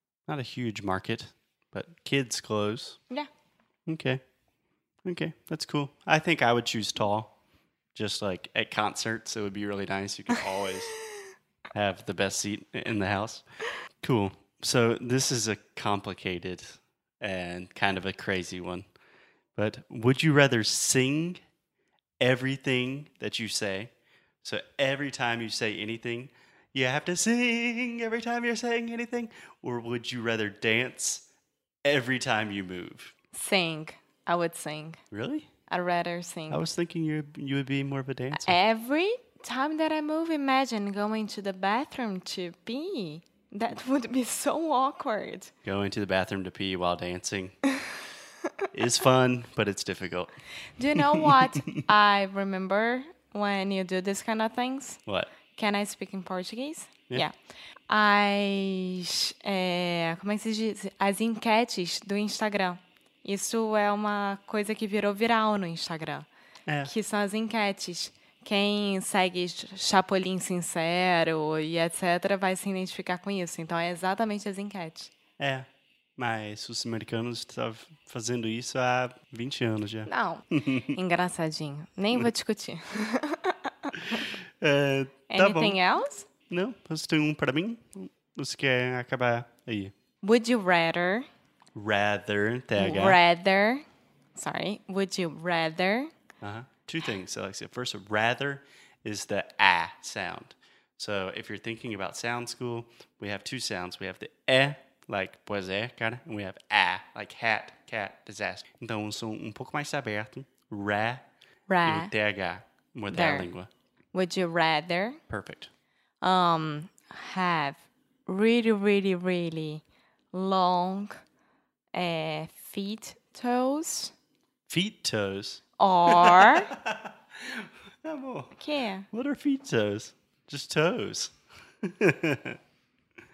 not a huge market, but kids' clothes. Yeah. Okay. Okay, that's cool. I think I would choose tall. Just like at concerts, it would be really nice. You could always have the best seat in the house. Cool. So this is a complicated and kind of a crazy one. But would you rather sing everything that you say? So every time you say anything, you have to sing every time you're saying anything, or would you rather dance every time you move? Sing. I would sing. Really? I'd rather sing. I was thinking you you would be more of a dancer. Every time that I move, imagine going to the bathroom to pee. That would be so awkward. Going to the bathroom to pee while dancing is fun, but it's difficult. Do you know what I remember when you do these kind of things? What? Can I speak in Português? Yeah. Yeah. As, é, como é que se diz? As enquetes do Instagram. Isso é uma coisa que virou viral no Instagram. É. Que são as enquetes. Quem segue Ch- Chapolin Sincero e etc. vai se identificar com isso. Então é exatamente as enquetes. É. Mas os americanos estavam fazendo isso há 20 anos já. Não. Engraçadinho. Nem vou discutir. Eh, tá bom. Anything else? Não, você tem um para mim? Você quer acabar aí? Would you rather? Rather, TH. Rather. Sorry. Would you rather? Uh-huh. Two things, Alexia. First, rather is the ah sound. So if you're thinking about sound school, we have two sounds. We have the eh, like poesia, cara, and we have ah, like hat, cat, disaster. Então, um som um pouco mais aberto, ra, e Ra. o TH, mudar a There. língua. Would you rather Perfect. um have really really really long uh, feet toes Feet toes. or Amor, yeah what are feet toes? Just toes.